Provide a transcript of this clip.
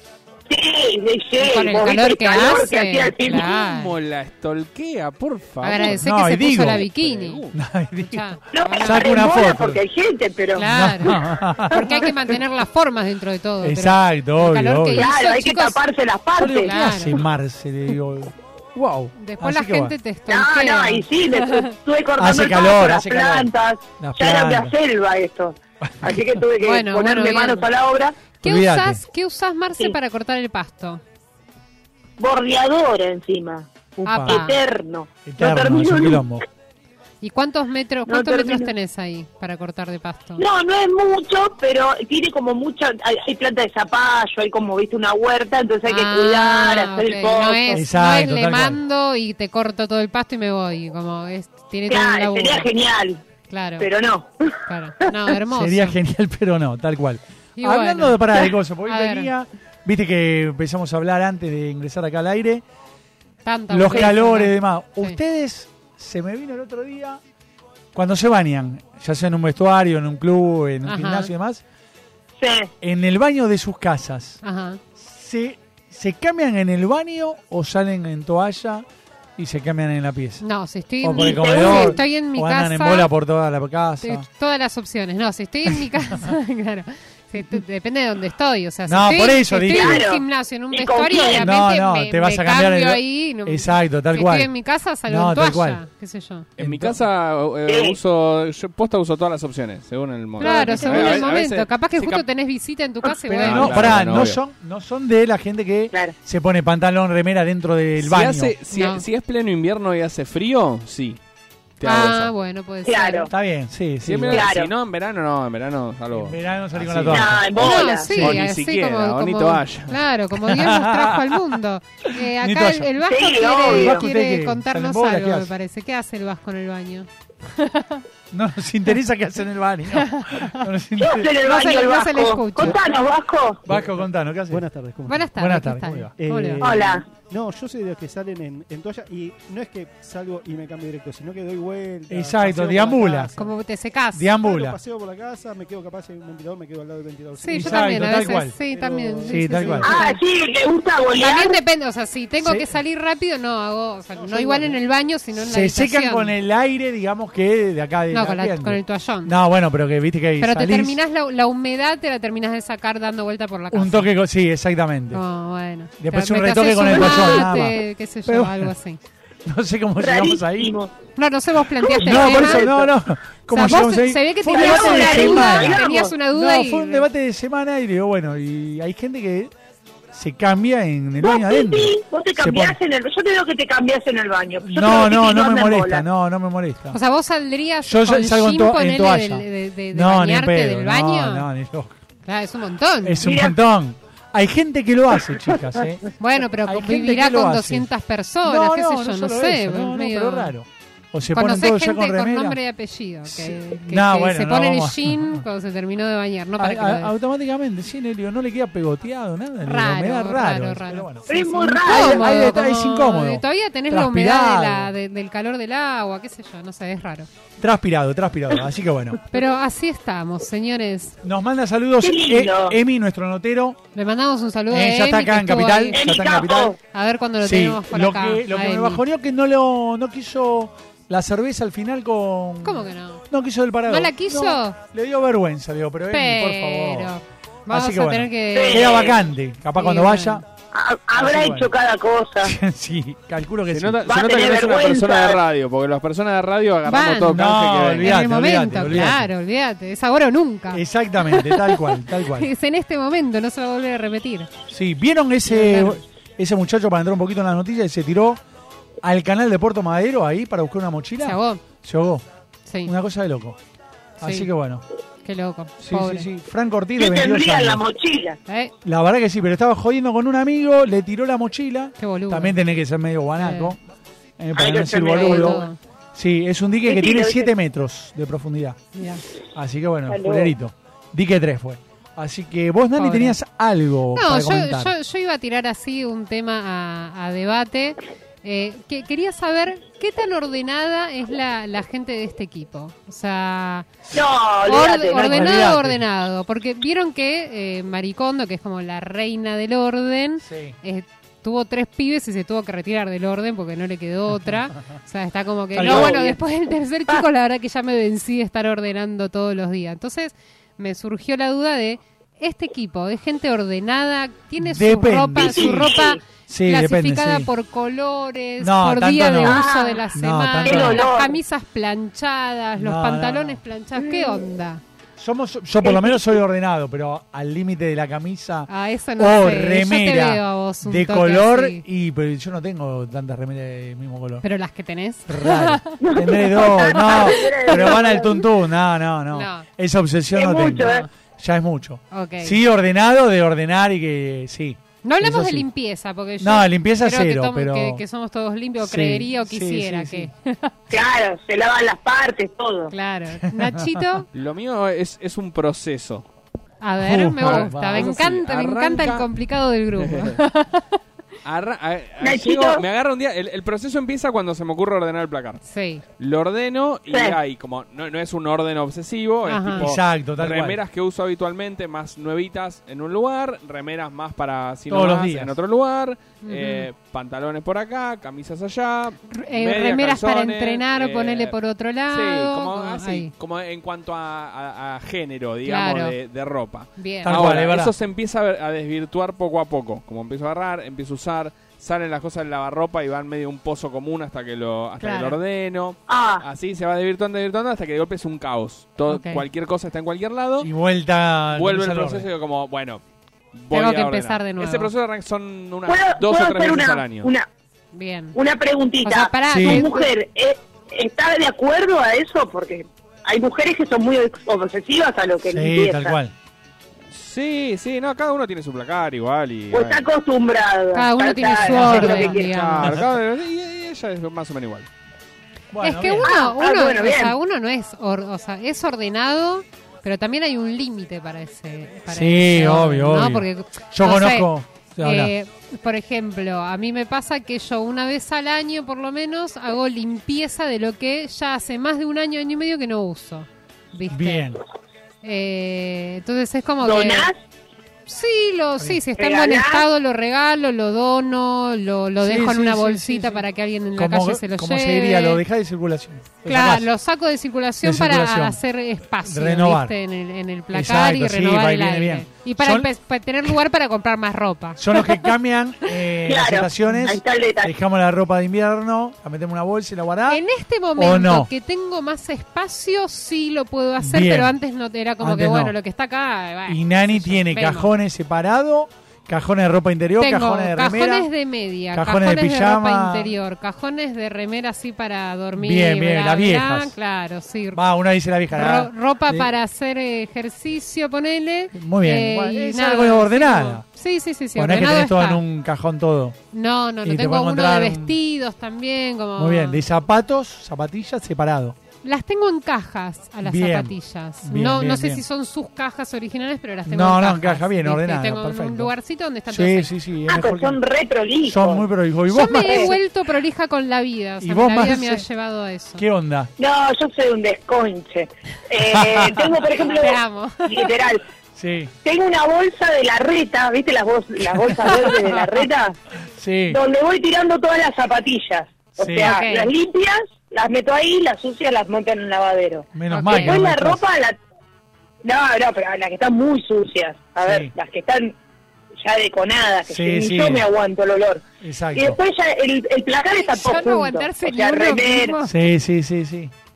Sí, sí, sí, Con el vos viste calor que hace, hacía al fin. claro. ¿Cómo la estolquea, por favor? Agradecé No, que y se digo. puso la bikini. Ay, Dios. Escuchá, No, me Saca una paré en bola foto. Porque hay gente, pero... Claro. Porque hay que mantener las formas dentro de todo. pero- Exacto, el obvio, calor que hizo, obvio. Claro, hay chicos, que taparse las partes. ¿Qué Claro. hace Marce? Le digo, wow. Después Así la que bueno. gente te No, estonquea. no, y sí, me estuve cortando Hace el calor, pasto, las hace calor. plantas. Las ya era una plantas. selva esto. Así que tuve que Bueno, ponerme bueno, bien. manos a la obra. ¿Qué, Olvídate. usás, ¿Qué usás, Marce, Sí. para cortar el pasto? Bordeadora encima. Upa, Apa. Ah. Eterno. no Eterno, es termino un nunca. quilombo. ¿Y cuántos metros, No, cuántos metros termino. tenés ahí para cortar de pasto? No, no es mucho, pero tiene como mucha... Hay, hay planta de zapallo, hay como, viste, una huerta, entonces hay que Ah, cuidar, hacer ok, el pozo. No es, Exacto, no es le tal cual. mando y te corto todo el pasto y me voy. Como es, tiene todo un Claro, laburo. sería genial, Claro, pero no. claro. No, hermoso. Sería genial, pero no, tal cual. Y Hablando bueno. de parada de cosas, porque A hoy ver. venía, viste que empezamos a hablar antes de ingresar acá al aire, Tanta los hamburguesa, calores y ¿no? demás. Sí. Ustedes, se me vino el otro día, cuando se bañan, ya sea en un vestuario, en un club, en un Ajá. gimnasio y demás, Sí. en el baño de sus casas, Ajá. ¿se, ¿se cambian en el baño o salen en toalla y se cambian en la pieza? No, si estoy, O en por el mi, comedor, si estoy en mi o casa, andan en bola por toda la casa. te- todas las opciones. No, si estoy en mi casa, claro. Sí, t- depende de dónde estoy. O sea, si No, estoy, por eso si estoy dije. en un Claro. gimnasio, en un Y vestuario, de confía. repente No, no, me, te vas me a cambiar el- cambio ahí. y no- Exacto, tal si cual. estoy en mi casa, salgo No, en tal toalla, cual. qué sé yo. En mi Entonces- casa eh, Sí. uso, yo posta uso todas las opciones, según el momento. Claro, Claro, según a el veces- Ah, momento. Capaz que se justo cap- tenés visita en tu casa y Pero bueno. no, Claro, pará, no, no, obvio. son, no son de la gente que Claro. se pone pantalón, remera dentro del si baño. hace- si, No. si es pleno invierno y hace frío, sí. Te hago Ah, esa. bueno, puede Claro. Está bien, sí, Si sí. es bueno. verano- Claro. si no, en verano no, en verano salgo. En verano salí con Así. la toalla. No, en ser. No, bola. sí, O ni así siquiera, como, o ni como- toalla. Claro, como Dios nos trajo al mundo. Eh, Ni acá toalla. el, el Vasco Sí, quiere, obvio. El Vasco quiere tiene que contarnos salir en bola, algo, ¿qué me hace? parece. ¿Qué hace el Vasco en el baño? No nos interesa qué hacen en el baño. No, No nos ¿Qué hace interesa. en el No se baño le- el no se le Vasco? escucha. Contanos, Vasco. Vasco, contanos, ¿qué haces? Buenas tardes, ¿cómo Buenas están? tardes. Buenas ¿qué tardes, tal? ¿cómo le va? ¿Cómo le Eh, va? Hola. No, yo soy de los que salen en, en toalla y no es que salgo y me cambio directo, sino que doy vuelta. Exacto, paseo por la deambula. casa. Como te secás. Claro, Deambula. paseo por la casa, me quedo capaz en un ventilador, me quedo al lado del ventilador. Sí, yo Exacto, también, a tal veces. cual. Sí, Pero- también. Sí, tal cual. Ah, sí, le gusta bolear. También depende, o sea, si tengo Se- que salir rápido, no hago, o sea, no, No, yo igual igual. en el baño, sino en la Se secan habitación. con el aire, digamos que de acá de No, con, la- ambiente. con el toallón. No, bueno, pero que viste que ahí Pero te salís, terminás la, la humedad, te la terminás de sacar dando vuelta por la casa. un toque, con- sí, exactamente. No, bueno. Después Te- un te retoque haces con un el toallón, nada mate, qué sé yo, Pero bueno. algo así. No sé cómo llegamos ahí. Rarísimo. No, no sé, vos planteaste No, el por tema. eso, no, no. ¿Cómo o sea, vos llegamos ahí? se ve que Fue un tenías debate una, de duda, semana. tenías una duda No, y... fue un debate de semana y digo, bueno, y hay gente que se cambia en el baño Vos, adentro. Pipi, vos te Se cambiás pone- en el Yo te veo que te cambiás en el baño. Yo No, creo que no, sí, no me andan molesta, bola. no, no me molesta. O sea, vos saldrías Yo con salgo en, jean, to- en ponele, toalla. de, de- de- de no, ni en bañarte pedo. del baño. Pues No, no, ni loco. Claro, es un montón. Es un Mirá. montón. Hay gente que lo hace, chicas, ¿eh? Bueno, pero Hay gente vivirá que lo con hace. 200 personas, no, qué no, sé yo, no, solo sé. eso, pues, no, no, medio- pero raro. O se ponen Conocés todos gente ya con con, remera. nombre y apellido, que, Sí. que- No, que bueno, se no, pone el vamos. Ah, jean cuando se terminó de bañar, no A- para que a- lo- automáticamente, sí, Nelio, no le queda pegoteado, nada. Nelio, Raro, me da raro, raro. eso, raro. pero bueno. Pero es muy Hay- raro. Incómodo, hay detalles como- incómodos. de- Todavía tenés la humedad de la- Transpirado. de- del calor del agua, qué sé yo, no sé, es raro. Transpirado, transpirado. Así que bueno. Pero así estamos, señores. Nos manda saludos Qué lindo. eh, Emi, nuestro notero. Le mandamos un saludo Eh, a ya está Emi, acá que en estuvo Capital. ahí. Ya está en Emi, Capital. capo. A ver cuando lo Sí, tenemos por lo acá. que, lo a que me Emi. bajoneó que no, lo, no quiso la cerveza al final con... ¿Cómo que no? No quiso el parador. ¿No la quiso? le dio vergüenza, digo, pero, Emi, por Pero favor. vamos Así que a bueno. tener que... Sí. Queda vacante. Capaz Sí, cuando bueno. vaya... Ha- Habrá Así Ah, bueno. hecho cada cosa. sí, calculo que Se sí. nota, Va se a nota que tener no es una vergüenza. persona de radio, porque las personas de radio agarramos Van. todo canje No, que venga. En Olvídate, el momento, olvídate, Eh, olvídate. claro, olvídate. Es ahora o nunca. Exactamente, tal cual, tal cual. Es en este momento, no se va a volver a repetir. Sí, ¿vieron ese, Claro. ese muchacho para entrar un poquito en las noticias y se tiró al canal de Puerto Madero ahí para buscar una mochila? Se ahogó. Se ahogó. Sí, Una cosa de loco. Así que bueno. qué loco. Sí, Pobre. sí, sí. Franco Ortiz de ¿Qué 22 tendría en la años. mochila? Eh, La verdad que sí, pero estaba jodiendo con un amigo, le tiró la mochila. Qué boludo. También tenés que ser medio guanaco. eh, para Hay no que decir ser medio boludo. boludo. Sí, es un dique Sí, que sí, tiene lo hice. 7 metros de profundidad. mirá. Así que bueno, Salud. culerito. Dique 3 fue. Así que vos, Nani, Pobre. tenías algo No, para yo, comentar. yo, yo iba a tirar así un tema a, a debate. Eh, que, quería saber qué tan ordenada es la, la gente de este equipo. O sea, No, orde- olvídate. no hay- ordenado, olvídate. ordenado. Porque vieron que eh, Maricondo, que es como la reina del orden, Sí. eh, tuvo tres pibes y se tuvo que retirar del orden porque no le quedó otra. O sea, está como que... Tal No, cual. bueno, después del tercer chico, la verdad que ya me vencí de estar ordenando todos los días. Entonces, me surgió la duda de... Este equipo de gente ordenada tiene su Depende. ropa, su ropa Sí, clasificada depende, sí. por colores, No, por tanto día de no. uso de la No, semana, tanto no. las camisas planchadas, los No, no, pantalones no. planchados. ¿Qué onda? Eh, Somos, yo por lo menos soy ordenado, pero al límite de la camisa A ah, eso no o sé. Yo te veo a remera vos un de toque color. así. Y pero yo no tengo tantas remeras del mismo color. Pero las que tenés. Raro. Tendré dos, no. Pero van al tuntún, no, no, no. No. Esa obsesión Es no tengo. mucho, ¿eh? Ya es mucho. Ok. Sí, ordenado de ordenar y que sí. No hablamos Eso de sí. limpieza, porque yo No, limpieza creo cero, que, tomo- pero- que, que somos todos limpios, o Sí, creería o sí, quisiera sí, que... Claro, se lavan las partes, todo. claro. Nachito, Lo mío es, es un proceso. a ver, Uh, me va, gusta, va, me eso sí, encanta, me encanta el arranca- complicado del grupo. Arra- a- a- Nachito. llego- me agarra un día. El, el proceso empieza cuando se me ocurre ordenar el placar. Sí. Lo ordeno y Sí. hay como. No, no es un orden obsesivo, Ajá. es tipo. Exacto, tal remeras que uso habitualmente más nuevitas en un lugar, remeras más para si no Todos los más, días. en otro lugar, eh, pantalones por acá, camisas allá. Eh, medias, remeras para calzones, entrenar, eh, ponerle por otro lado. Sí, como, como así, ahí. como en cuanto a, a- a género, digamos, Claro. de, de ropa. Bien. Tal cual, Ahora, es verdad. eso se empieza a ver- a desvirtuar poco a poco. Como empiezo a agarrar, empiezo a usar, salen las cosas del lavarropa y van medio un pozo común hasta que lo, hasta que lo Claro. ordeno. Ah, Así se va desvirtuando, desvirtuando hasta que de golpe es un caos. Todo, Ok. Cualquier cosa está en cualquier lado Y vuelta. vuelve comienza el proceso orden. y digo como, bueno, voy Tengo a que ordenar. empezar de nuevo. Ese proceso arranca- son unas ¿puedo, dos puedo o tres hacer veces una, al año. una, Bien. una preguntita? O sea, pará, Sí. ¿Tu que- mujer eh, está de acuerdo a eso? Porque hay mujeres que son muy obsesivas a lo que Sí, limpieza. tal cual. Sí, sí, no, cada uno tiene su placar igual y... O Pues está bueno. acostumbrada. Cada uno tiene su Cada- hacer lo que orden, quiere. digamos. Claro, cada- y, y ella es más o menos igual. Bueno, es que bien. uno, Ah, uno, ah, bueno, o sea, bien. uno no es, or- o sea, es ordenado, pero también hay un límite para ese. Para Sí, ese orden, obvio, ¿no? obvio. Porque, Yo no sé, conozco. Habla. eh, por ejemplo, a mí me pasa que yo una vez al año, por lo menos, hago limpieza de lo que ya hace más de un año, año y medio que no uso. ¿Viste? bien. Eh, entonces es como que. ¿Donás? Sí, lo, sí, si está en buen ¿Regalás? estado, lo regalo, lo dono, lo, lo Sí, dejo en sí, una sí, bolsita sí, sí. para que alguien en la Como, calle se lo como lleve. se diría, lo deja de circulación. Lo sacás. Claro, lo saco de circulación, De para circulación. hacer espacio Renovar. ¿viste? En, el, en el placar y Exacto, sí, renovar va y el viene aire. bien. Y para, Son- empe- para tener lugar para comprar más ropa. Son los que cambian eh, las Claro, estaciones. ahí está el detalle. Dejamos la ropa de invierno, la metemos en una bolsa y la guardamos. En este momento no. que tengo más espacio, sí lo puedo hacer, Bien. pero antes no era como Antes que, bueno, no. lo que está acá. eh, bueno, Y Nani qué sé yo, tiene vemos. cajones separados, cajones de ropa interior, Tengo cajones de remera. de media, cajones cajones, de de, ropa pijama. interior, cajones de remera así para dormir. Bien, bien, bla, las bla, viejas. Claro, sí. Va, una dice la vieja. Ro- la- ropa de- para hacer ejercicio, ponele. Eh, Muy bien, bueno, y es algo ordenada. Sí, sí, sí, sí, Bueno, no es que ordenado tenés todo está. en un cajón todo. No, no, y no, te tengo puedo uno de encontrar un- vestidos también, como... Muy bien, de zapatos, zapatillas separado. Las tengo en cajas a las Bien, zapatillas. bien, no, no bien, sé bien. si son sus cajas originales, pero las tengo No, en no, cajas. en caja, bien, ¿viste? ordenada, Tengo en un perfecto. lugarcito donde están todas Sí, ahí. sí, sí, es Ah, mejor pues que- son re prolijos. Son muy prolijos. ¿Y Yo vos me más? he vuelto prolija con la vida. O ¿Y sea, vos, la vida Marce? me ha llevado a eso. ¿Qué onda? No, yo soy un desconche. Eh, tengo, por ejemplo, Te amo. literal, Sí, tengo una bolsa de la reta, ¿viste las, bol- las bolsas verdes de la reta? sí. Donde voy tirando todas las zapatillas. O Sí. sea, Ok. las limpias, las meto ahí, las sucias las monto en un lavadero. Menos Ok. mal. que Después no la entras. ropa, la... No, no, pero las que están muy sucias. A Sí. ver, las que están ya deconadas, que Sí, ni sí. yo me aguanto el olor. Y Exacto. después ya el, el placar está todo Yo no junto. aguantarse O sea, ni uno remer, mismo. Sí, sí, sí, sí.